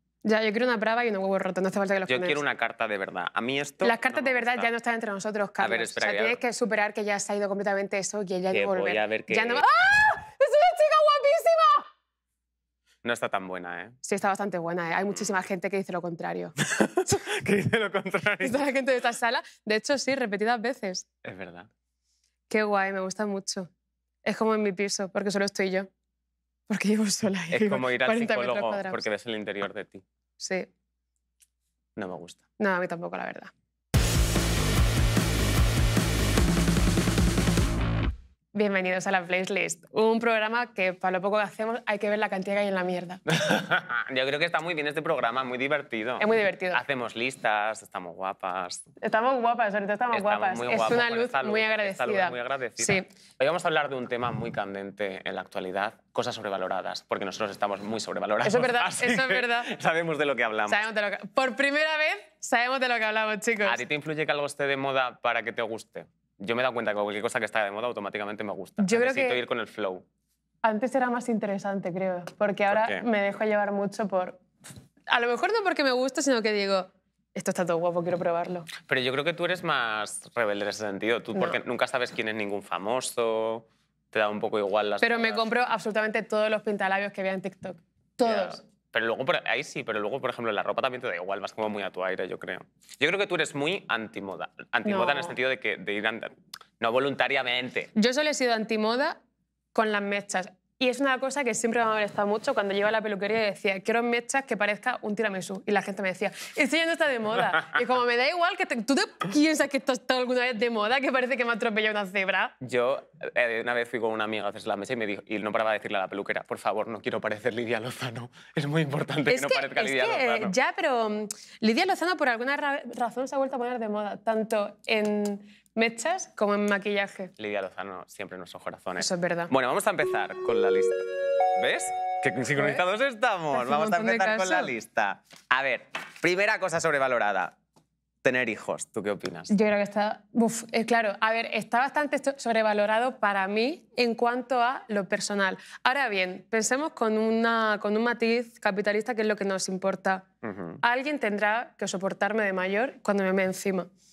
Ya, yo quiero una brava y unos huevos rotos, no hace falta que los Yo pones. quiero una carta de verdad. A mí esto. Las no cartas me de verdad gusta. ya no están entre nosotros, Carlos. ver, espera, o sea, ya- tienes que superar que ya se ha ido completamente eso, que ya Que no va a voy volver. a ver Ya que- no va- ¡Ah! ¡Es una chica guapísima! No está tan buena, ¿eh? Sí, está bastante buena. ¿eh? Hay Mm. muchísima gente que dice lo contrario. que dice lo contrario. Está la gente de esta sala. De hecho, sí, repetidas veces. Es verdad. Qué guay, me gusta mucho. Es como en mi piso, porque solo estoy yo. Porque vivo sola. y Es como ir al 40 metros psicólogo porque ves el interior de ti. Sí. No me gusta. No, a mí tampoco, la verdad. Bienvenidos a la Playlist, un programa que para lo poco que hacemos hay que ver la cantidad que hay en la mierda. Yo creo que está muy bien este programa, muy divertido. Es muy divertido. Hacemos listas, estamos guapas. Estamos guapas, ahorita estamos, Estamos guapas. muy es una luz esta muy agradecida. luz muy agradecida. Sí. Hoy vamos a hablar de un tema muy candente en la actualidad, cosas sobrevaloradas, porque nosotros estamos muy sobrevalorados. Eso es verdad, eso es verdad. Sabemos de lo que hablamos. Sabemos de lo que- Por primera vez sabemos de lo que hablamos, chicos. ¿A ti te influye que algo esté de moda para que te guste? Yo me he dado cuenta que cualquier cosa que está de moda automáticamente me gusta. Yo creo Necesito que- ir con el flow. Antes era más interesante, creo, porque ahora qué? me dejo llevar mucho por... A lo mejor no porque me gusta, sino que digo, esto está todo guapo, quiero probarlo. Pero yo creo que tú eres más rebelde en ese sentido. Tú No. porque nunca sabes quién es ningún famoso, te da un poco igual las Pero me modas. compro absolutamente todos los pintalabios que vea en TikTok. Todos. Ya. Pero luego, por ahí sí, pero luego, por ejemplo, la ropa también te da igual, vas como muy a tu aire, yo creo. Yo creo que tú eres muy antimoda. Antimoda en el No. sentido de que de ir and- no voluntariamente. Yo solo he sido antimoda con las mechas. Y es una cosa que siempre me ha molestado mucho cuando yo a la peluquería y decía, quiero mechas que parezca un tiramisú. Y la gente me decía, esto ya no está de moda. Y como me da igual, que te- ¿tú te piensas que esto está alguna vez de moda? Que parece que me atropella una cebra. Yo eh, una vez fui con una amiga a hacerse la mesa y me dijo, y no paraba de decirle a la peluquera, por favor, no quiero parecer Lidia Lozano. Es muy importante Es que no que, parezca es Lidia que, Lozano. ya, pero mm, Lidia Lozano por alguna ra- razón se ha vuelto a poner de moda, tanto en mechas como en maquillaje. Lidia Lozano siempre en nuestros corazones. Eso es verdad. Bueno, vamos a empezar con la lista. ¿Ves? Qué sincronizados estamos. Vamos a empezar con la lista. A ver, primera cosa sobrevalorada. Tener hijos. ¿Tú qué opinas? Yo creo que está. Uf, eh, claro, a ver, está bastante sobrevalorado para mí en cuanto a lo personal. Ahora bien, pensemos con, una, con un matiz capitalista que es lo que nos importa. Ujú. Alguien tendrá que soportarme de mayor cuando me meo encima.